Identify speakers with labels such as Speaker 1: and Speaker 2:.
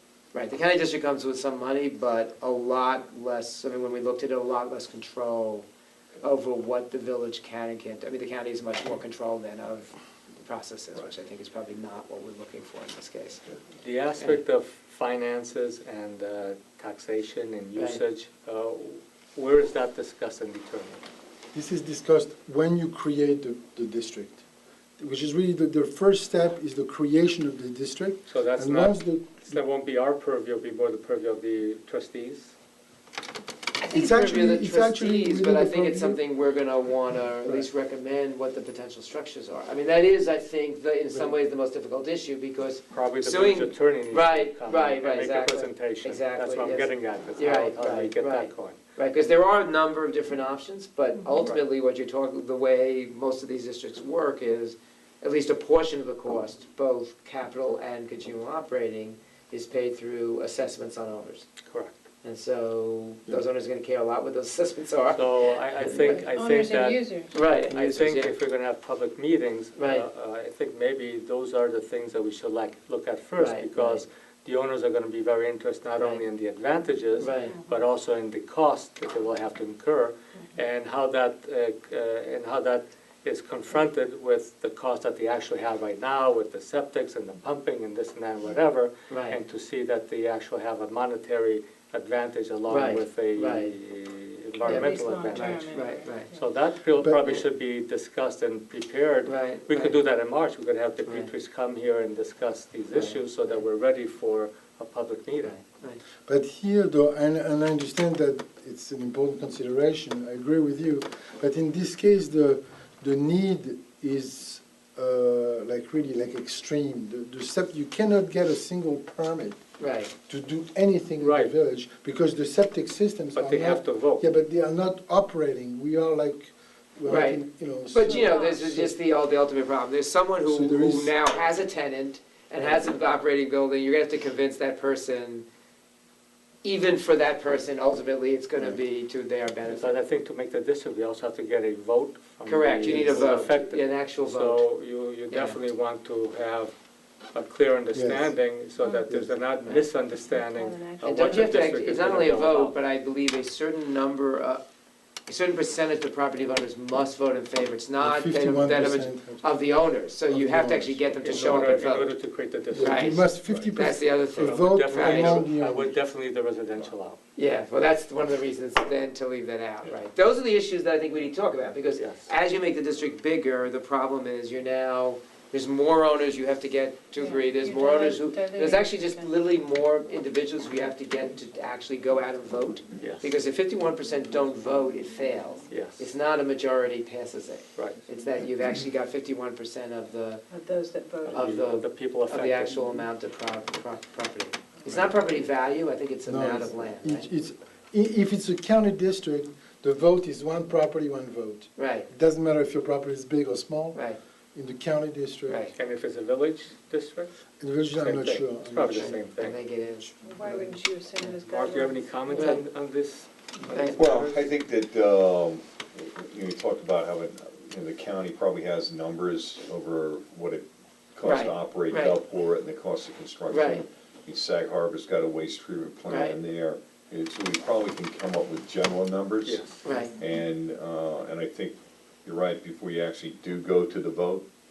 Speaker 1: right. The county district comes with some money, but a lot less, I mean, when we looked at it, a lot less control over what the village can and can't, do. I mean, the county is much more control than of the processes, which I think is probably not what we're looking for in this case.
Speaker 2: The aspect of finances and uh, taxation and
Speaker 1: Right.
Speaker 2: usage, uh, where is that discussed and determined?
Speaker 3: This is discussed when you create the, the district, which is really the, the first step is the creation of the district.
Speaker 2: So that's
Speaker 3: And
Speaker 2: not,
Speaker 3: once the-
Speaker 2: so that won't be our purview, it'll be more the purview of the trustees?
Speaker 1: I think it's
Speaker 3: It's
Speaker 1: actually,
Speaker 3: actually-
Speaker 1: the
Speaker 3: it's actually
Speaker 1: trustees,
Speaker 3: within
Speaker 1: but I
Speaker 3: the
Speaker 1: think it's
Speaker 3: purview.
Speaker 1: something we're gonna wanna at least recommend what the potential structures are. I mean, that is, I think, the, in some ways, the most difficult issue, because,
Speaker 2: Probably the
Speaker 1: Suing-
Speaker 2: village attorney needs to
Speaker 1: right,
Speaker 2: come
Speaker 1: right,
Speaker 2: and
Speaker 1: right,
Speaker 2: make a
Speaker 1: exactly,
Speaker 2: presentation. That's
Speaker 1: exactly,
Speaker 2: what I'm
Speaker 1: yes.
Speaker 2: getting at, is
Speaker 1: Yeah,
Speaker 2: how- how do we
Speaker 1: right,
Speaker 2: get
Speaker 1: right.
Speaker 2: that going?
Speaker 1: right, because there are a number of different options, but ultimately, what you're talking, the way most of these districts work is, at least a portion of the cost, both capital and consumer operating, is paid through assessments on owners.
Speaker 2: Correct.
Speaker 1: And so, those owners are gonna care a lot what those assessments are.
Speaker 2: So I, I think, I think
Speaker 4: Owners and
Speaker 2: that,
Speaker 4: users.
Speaker 1: Right,
Speaker 2: I
Speaker 1: users,
Speaker 2: think
Speaker 1: yeah.
Speaker 2: if we're gonna have public meetings, uh,
Speaker 1: Right.
Speaker 2: uh, I think maybe those are the things that we should like, look at first,
Speaker 1: Right,
Speaker 2: because the owners are gonna be very interested not
Speaker 1: Right.
Speaker 2: only in the advantages,
Speaker 1: Right,
Speaker 2: but also in the cost that they will have to incur, and how that, uh, uh, and how that is confronted with the cost that they actually have right now, with the septics and the pumping and this and that, and whatever,
Speaker 1: right,
Speaker 2: and to see that they actually have a monetary advantage along
Speaker 1: Right,
Speaker 2: with a
Speaker 1: right.
Speaker 2: environmental
Speaker 4: At least
Speaker 2: advantage.
Speaker 4: long-term,
Speaker 1: Right, right.
Speaker 2: So that bill
Speaker 3: But-
Speaker 2: probably should be discussed and prepared.
Speaker 1: right.
Speaker 2: We could
Speaker 1: right.
Speaker 2: do that in March, we could have the
Speaker 1: Right.
Speaker 2: Dimitris come here and discuss these
Speaker 1: Right.
Speaker 2: issues so that we're ready for a public meeting.
Speaker 1: Right, right.
Speaker 3: But here, though, and, and I understand that it's an important consideration, I agree with you, but in this case, the, the need is, uh, like, really, like, extreme. The, the sept, you cannot get a single permit
Speaker 1: Right,
Speaker 3: to do anything in the
Speaker 2: Right.
Speaker 3: village, because the septic systems are
Speaker 2: But they have
Speaker 3: not-
Speaker 2: to vote.
Speaker 3: Yeah, but they are not operating, we are like, well,
Speaker 1: Right.
Speaker 3: in- you know.
Speaker 1: but
Speaker 3: so-
Speaker 1: you know, this is just the, the ultimate problem, there's someone who,
Speaker 3: So there
Speaker 1: who
Speaker 3: is-
Speaker 1: now has a tenant and has an operating building, you're gonna have to convince that person, even for that person, ultimately, it's gonna be to their benefit.
Speaker 2: But I think to make the decision, we also have to get a vote from the
Speaker 1: Correct, you need a vote,
Speaker 2: affected.
Speaker 1: an actual vote,
Speaker 2: So you, you
Speaker 1: Yeah.
Speaker 2: definitely want to have a clear understanding so that there's not
Speaker 1: Right.
Speaker 2: misunderstanding
Speaker 4: Call an action.
Speaker 2: of
Speaker 1: and
Speaker 2: uh,
Speaker 1: uh,
Speaker 2: what
Speaker 1: don't you
Speaker 2: the
Speaker 1: have to, act-
Speaker 2: district is
Speaker 1: it's not
Speaker 2: gonna
Speaker 1: only
Speaker 2: be
Speaker 1: a
Speaker 2: all
Speaker 1: vote,
Speaker 2: about.
Speaker 1: but I believe a certain number, of- a certain percentage of property owners must vote in favor, it's not that of- that of, a-
Speaker 3: 51% have-
Speaker 1: of the owners, so
Speaker 3: Of
Speaker 1: you
Speaker 3: the
Speaker 1: have to
Speaker 3: owners.
Speaker 1: actually get them to
Speaker 2: In
Speaker 1: show up
Speaker 2: order-
Speaker 1: and
Speaker 2: In order
Speaker 1: vote,
Speaker 2: to create the
Speaker 3: Yeah,
Speaker 2: district.
Speaker 3: You
Speaker 1: Right.
Speaker 3: must fifty
Speaker 1: that's
Speaker 3: percent,
Speaker 1: the other
Speaker 3: a
Speaker 1: thing.
Speaker 3: vote
Speaker 2: Definitely,
Speaker 1: Right.
Speaker 3: among the
Speaker 2: I would
Speaker 3: owners.
Speaker 2: definitely the residential out.
Speaker 1: Yeah, well, that's one of the reasons then to leave that out, right? Those are the issues that I think we need to talk about, because
Speaker 2: Yes.
Speaker 1: as you make the district bigger, the problem is you're now, there's more owners you have to get to agree, there's
Speaker 4: You're
Speaker 1: more owners who,
Speaker 4: dilu- diluting
Speaker 1: there's actually just
Speaker 4: them.
Speaker 1: literally more individuals who you have to get to actually go out and vote,
Speaker 2: Yes,
Speaker 1: because if fifty-one percent don't vote, it fails. It's
Speaker 2: yes,
Speaker 1: not a majority passes it,
Speaker 2: right.
Speaker 1: it's that you've actually got fifty-one percent of the,
Speaker 4: Of those that voted.
Speaker 1: Of the-
Speaker 2: people
Speaker 1: of
Speaker 2: affected.
Speaker 1: the actual amount of pro- pro- property. It's not property value, I think it's
Speaker 3: No,
Speaker 1: amount
Speaker 3: it's-
Speaker 1: of land,
Speaker 3: It's,
Speaker 1: right?
Speaker 3: it's, i- if it's a county district, the vote is one property, one vote.
Speaker 1: Right,
Speaker 3: It doesn't matter if your property is big or small,
Speaker 1: right,
Speaker 3: in the county district,
Speaker 1: right.
Speaker 2: And if it's a village district,
Speaker 3: in the region, I'm
Speaker 2: Same
Speaker 3: not
Speaker 2: thing.
Speaker 3: sure.
Speaker 2: It's
Speaker 3: I'm not
Speaker 2: probably the
Speaker 3: sure.
Speaker 2: same
Speaker 1: I
Speaker 2: thing.
Speaker 1: think it is.
Speaker 4: Why wouldn't you assume it's
Speaker 2: Mark, do you have
Speaker 4: government?
Speaker 2: any comments on, on this? on these
Speaker 5: Well,
Speaker 2: matters?
Speaker 5: I think that, um, you know, you talked about how it, you know, the county probably has numbers over what it costs
Speaker 1: Right,
Speaker 5: to operate
Speaker 1: right.
Speaker 5: Gulfport and the cost of construction.
Speaker 1: Right.
Speaker 5: I mean, Sag Harbor's got a waste treatment plant in there, and so we probably can come up with general numbers.
Speaker 2: Yes,
Speaker 1: Right,
Speaker 5: And, uh, and I think you're right, before you actually do go to the vote,